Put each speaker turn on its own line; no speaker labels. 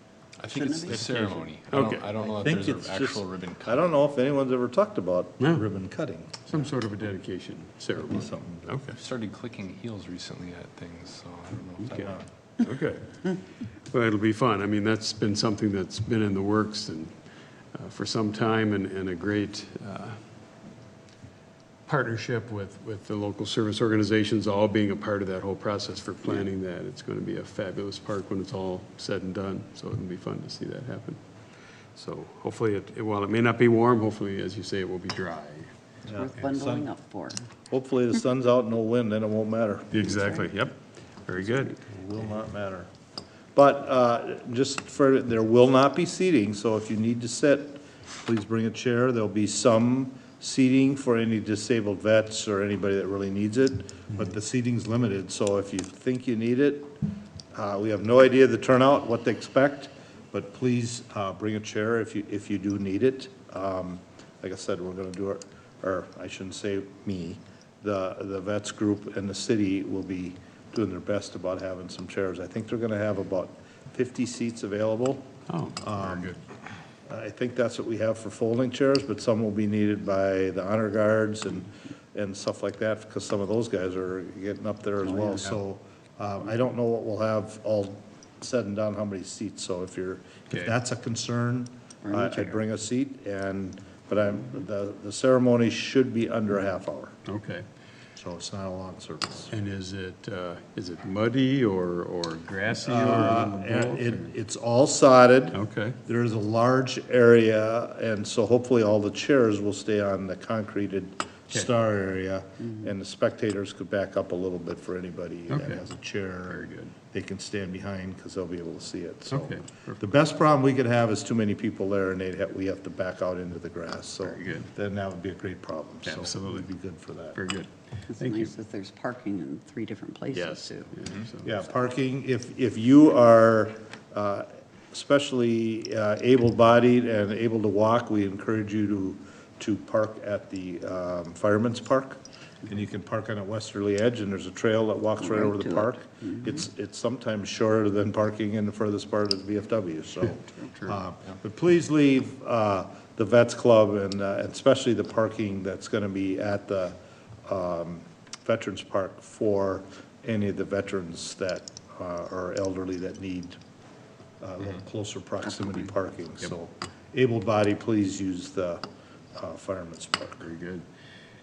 I think it's the ceremony. I
Okay.
don't, I don't know if there's an actual ribbon
I
cut.
don't know if anyone's ever talked about
No.
ribbon cutting.
Some sort of a dedication ceremony.
something.
Okay.
I've started clicking heels recently at things, so I don't know. if
Okay.
that-
Okay. Well, it'll be fun. I mean, that's been something that's been in the works and, uh, for some time and, and a great, uh, partnership with, with the local service organizations, all being a part of that whole process for planning that. It's going to be a fabulous park when it's all said and done, so it'll be fun to see that happen. So hopefully, it, while it may not be warm, hopefully, as you say, it will be dry.
It's worth bundling up for.
Hopefully the sun's out and no wind, then it won't matter.
Exactly, yep. Very good.
Will not matter. But uh, just for, there will not be seating, so if you need to sit, please bring a chair. There'll be some seating for any disabled vets or anybody that really needs it, but the seating's limited, so if you think you need it, uh, we have no idea the turnout, what to expect, but please uh, bring a chair if you, if you do need it. Um, Like I said, we're going to do our, or I shouldn't say me, the, the vets group and the city will be doing their best about having some chairs. I think they're going to have about 50 seats available.
Oh, very good.
I think that's what we have for folding chairs, but some will be needed by the honor guards and, and stuff like that, because some of those guys are getting up there as well. So uh, I don't know what we'll have all said and done, how many seats, so if you're, if
Okay.
that's a concern,
a
I- I'd bring a seat, and, but I'm, the, the ceremony should be under a half hour,
Okay.
so it's not a long service.
And is it, uh, is it muddy or, or grassy or?
Uh,
both
and It,
or-
it's all sodded.
Okay.
There is a large area, and so hopefully all the chairs will stay on the concreted star area, and the spectators could back up a little bit for anybody that
Okay.
has a chair.
Very good.
They can stand behind, because they'll be able to see it, so.
Okay, perfect.
The best problem we could have is too many people there, and they'd have, we have to back out into the grass, so.
Very good.
Then that would be a great problem, so.
Absolutely.
It'd be good for that.
Very good.
It's
Thank you.
nice that there's parking in three different places
Yes.
too.
yeah, so-
Yeah, parking, if, if you are uh, especially uh, able-bodied and able to walk, we encourage you to, to park at the um, Fireman's Park. And you can park on a westerly edge, and there's a trail that walks right
Right
over the
to it. Mm-hmm.
park. It's, it's sometimes shorter than parking in the furthest part of the VFW, so. uh, But please leave uh, the Vets Club and uh, and especially the parking that's going to be at the, um, Veterans Park for any of the veterans that uh, are elderly that need uh, a little closer proximity parking. So able-bodied, please use the uh, Fireman's Park.
Very good.